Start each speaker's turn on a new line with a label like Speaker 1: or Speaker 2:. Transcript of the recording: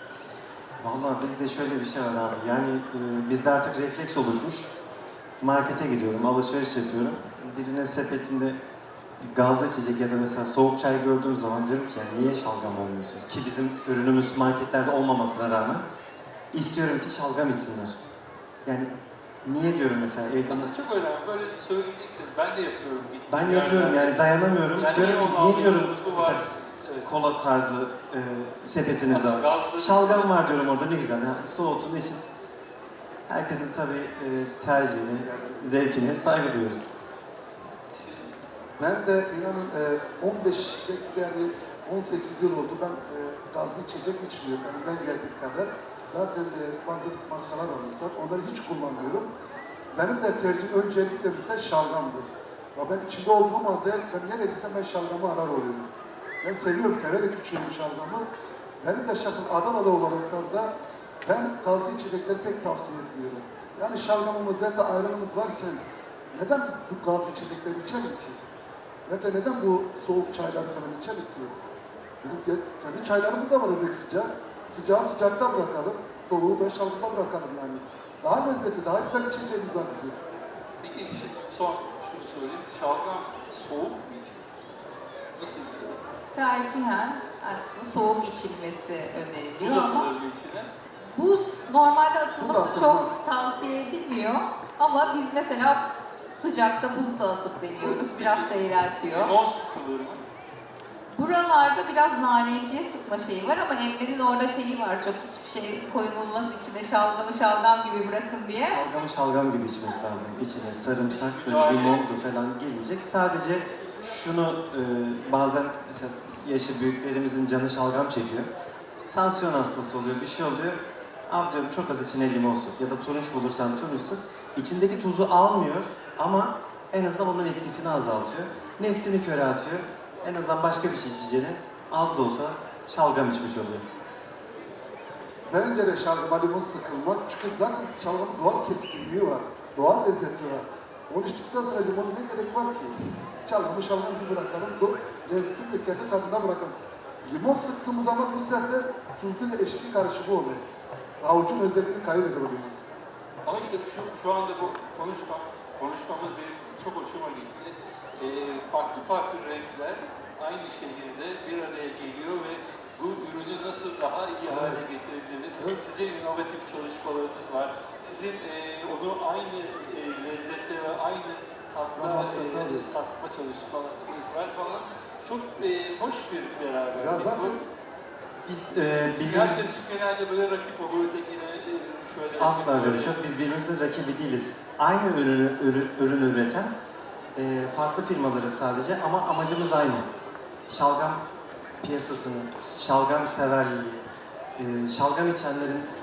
Speaker 1: Vallahi bizde şöyle bir şey var abi. Yani e, bizde artık refleks oluşmuş. Markete gidiyorum, alışveriş yapıyorum. Birinin sepetinde gazlı içecek ya da mesela soğuk çay gördüğüm zaman diyorum ki yani niye şalgam almıyorsunuz? Ki bizim ürünümüz marketlerde olmamasına rağmen istiyorum ki şalgam içsinler. Yani niye diyorum mesela evde
Speaker 2: Aslında çok önemli. Böyle söyleyeceksiniz. Ben de yapıyorum.
Speaker 1: Ben yapıyorum yani dayanamıyorum.
Speaker 2: Yani
Speaker 1: diyorum ki niye diyorum mesela. Kola tarzı e, sepetinizde var.
Speaker 2: Gazlı-
Speaker 1: Şalgam var diyorum orada ne güzel. Ya, soğutun için. Herkesin tabii e, tercihine, zevkine saygı duyuyoruz.
Speaker 3: Ben de inanın e, 15 belki de yani 18 yıl oldu ben e, gazlı içecek içmiyorum elimden geldiği kadar. Zaten e, bazı markalar var mesela, onları hiç kullanmıyorum. Benim de tercihim öncelikle mesela şalgamdır. Ya ben içinde olduğum halde ben nereye gitsem ben şalgamı arar oluyorum. Ben seviyorum, severek içiyorum şalgamı. Benim de şahsen Adanalı olaraktan da ben gazlı içecekleri pek tavsiye etmiyorum. Yani şalgamımız ve de ayranımız varken neden biz bu gazlı içecekleri içelim ki? Ve de neden bu soğuk çaylar falan içelim ki? Bizim ke- kendi çaylarımız da var öyle sıcak. Sıcağı sıcakta bırakalım, soğuğu da şalgamda bırakalım yani. Daha lezzetli, daha güzel içeceğimiz var bizim.
Speaker 2: Peki şimdi son şunu söyleyeyim. Şalgam soğuk mu içilir? Nasıl içilir?
Speaker 4: Tercihen aslında soğuk içilmesi
Speaker 2: Buz
Speaker 4: öneriliyor ama
Speaker 2: atılır mı içine?
Speaker 4: buz normalde
Speaker 3: Buz
Speaker 4: atılması
Speaker 3: atılmaz.
Speaker 4: çok tavsiye edilmiyor. Ama biz mesela sıcakta buz da atıp deniyoruz. Biraz seyreltiyor.
Speaker 2: Limon sıkılır mı?
Speaker 4: Buralarda biraz narenciye sıkma şeyi var ama Emre'nin orada şeyi var çok hiçbir şey koyulmaz içine şalgamı şalgam gibi bırakın diye.
Speaker 1: Şalgamı şalgam gibi içmek lazım. İçine sarımsaktır, limondu falan gelmeyecek. Sadece şunu e, bazen mesela yaşı büyüklerimizin canı şalgam çekiyor. Tansiyon hastası oluyor, bir şey oluyor. Abi diyorum çok az içine limon sık ya da turunç bulursan turunç sık. İçindeki tuzu almıyor ama en azından onun etkisini azaltıyor. Nefsini köre atıyor. En azından başka bir şey içeceğine az da olsa şalgam içmiş oluyor.
Speaker 3: Bence de şalgama limon sıkılmaz. Çünkü zaten şalgamın doğal keskinliği var. Doğal lezzeti var. Onu içtikten sonra limonu ne gerek var ki? Şalgamı şalgam gibi bırakalım. Bu lezzetini de kendi tadına bırakalım. Limon sıktığımız zaman bu sefer tuzluyla eşitlik karışımı oluyor. Avucun özelliğini kaybeder oluyor.
Speaker 2: Ama işte şu, şu anda bu konuşma, konuşmamız benim çok hoşuma gitti. Ee, farklı farklı renkler aynı şehirde bir araya geliyor ve bu ürünü nasıl daha iyi hale getirebiliriz? Sizin inovatif çalışmalarınız var. Sizin e, onu aynı e, lezzette ve aynı tatta e, satma çalışmalarınız var falan. Çok e, hoş bir beraberlik.
Speaker 3: Ya zaten.
Speaker 1: Biz e, birbirimizi
Speaker 2: Herkes genelde böyle rakip olur, ötekine e, şöyle...
Speaker 1: Asla öyle bir şey yok. Biz birbirimizin rakibi değiliz. Aynı ürünü, ürün, ürün üreten e, farklı firmalarız sadece ama amacımız aynı. Şalgam piyasasını, şalgam severliği, e, şalgam içenlerin